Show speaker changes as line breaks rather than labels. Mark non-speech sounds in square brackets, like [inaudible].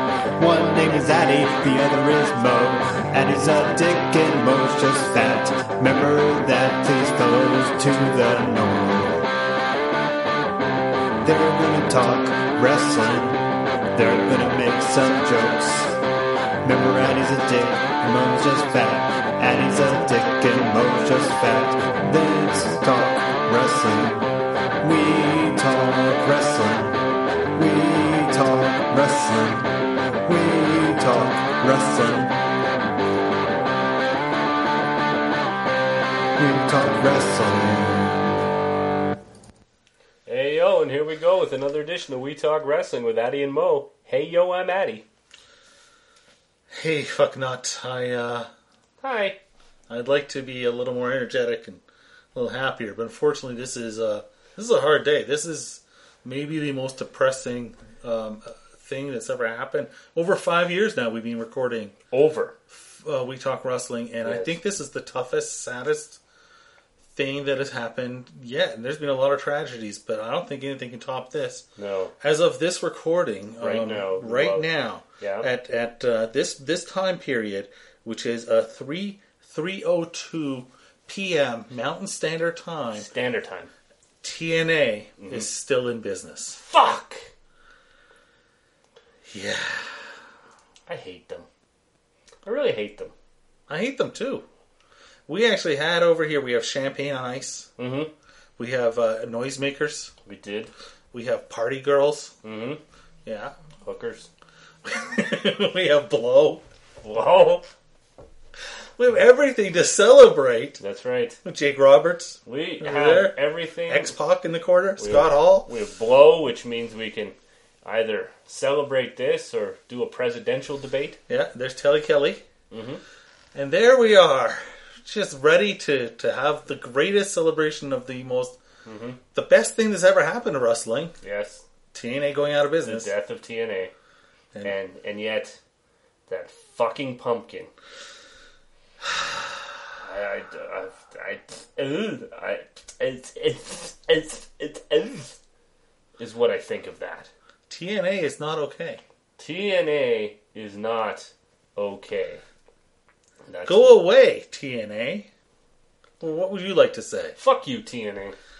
One name is Addy, the other is Mo. Addy's a dick and Mo's just fat. Remember that, these fellows to the north. They're gonna talk wrestling. They're gonna make some jokes. Remember Addy's a dick and Mo's just fat. Addy's a dick and Mo's just fat. Let's talk wrestling. We talk wrestling. We talk wrestling. We talk wrestling. We talk wrestling.
Hey yo, and here we go with another edition of We Talk Wrestling with Addy and Mo. Hey yo, I'm Addy.
Hey, fuck nut. I uh,
Hi.
I'd like to be a little more energetic and a little happier, but unfortunately, this is uh, this is a hard day. This is maybe the most depressing um, uh, thing that's ever happened. Over five years now, we've been recording
Over.
uh, We Talk Wrestling, and I
Yes.
think this is the toughest, saddest thing that has happened yet. And there's been a lot of tragedies, but I don't think anything can top this.
No.
As of this recording,
Right
um,
now,
right
well,
now,
yeah.
at at uh, this this time period, which is uh, three three o two p.m. Mountain Standard Time,
Standard time.
TNA
Mm-hmm.
is still in business.
Fuck!
Yeah,
I hate them. I really hate them.
I hate them too. We actually had over here. We have Champagne on Ice.
Mhm.
We have uh, Noisemakers.
We did.
We have Party Girls.
Mhm.
Yeah. [laughs]
Hookers.
we have Blow.
Whoa!
We have everything to celebrate.
That's right.
Jake Roberts,
We
Over
have
there.
everything.
X Pac in the corner,
Mm-hmm. We-
Scott Hall.
We have blow, which means we can either celebrate this or do a presidential debate.
Yeah, there's Telly Kelly.
Mm-hmm.
And there we are, just ready to, to have the greatest celebration of the most,
Mm-hmm.
the best thing that's ever happened to wrestling.
Yes.
TNA going out of
The
business.
death of TNA.
And-
And and yet, that fucking pumpkin. [sighs] I I I, I, ugh, I it's it's it's it's it's is what I think of that.
TNA is not okay.
TNA is not okay. That's-
Go away, TNA. Well, what would you like to say?
Fuck you, TNA.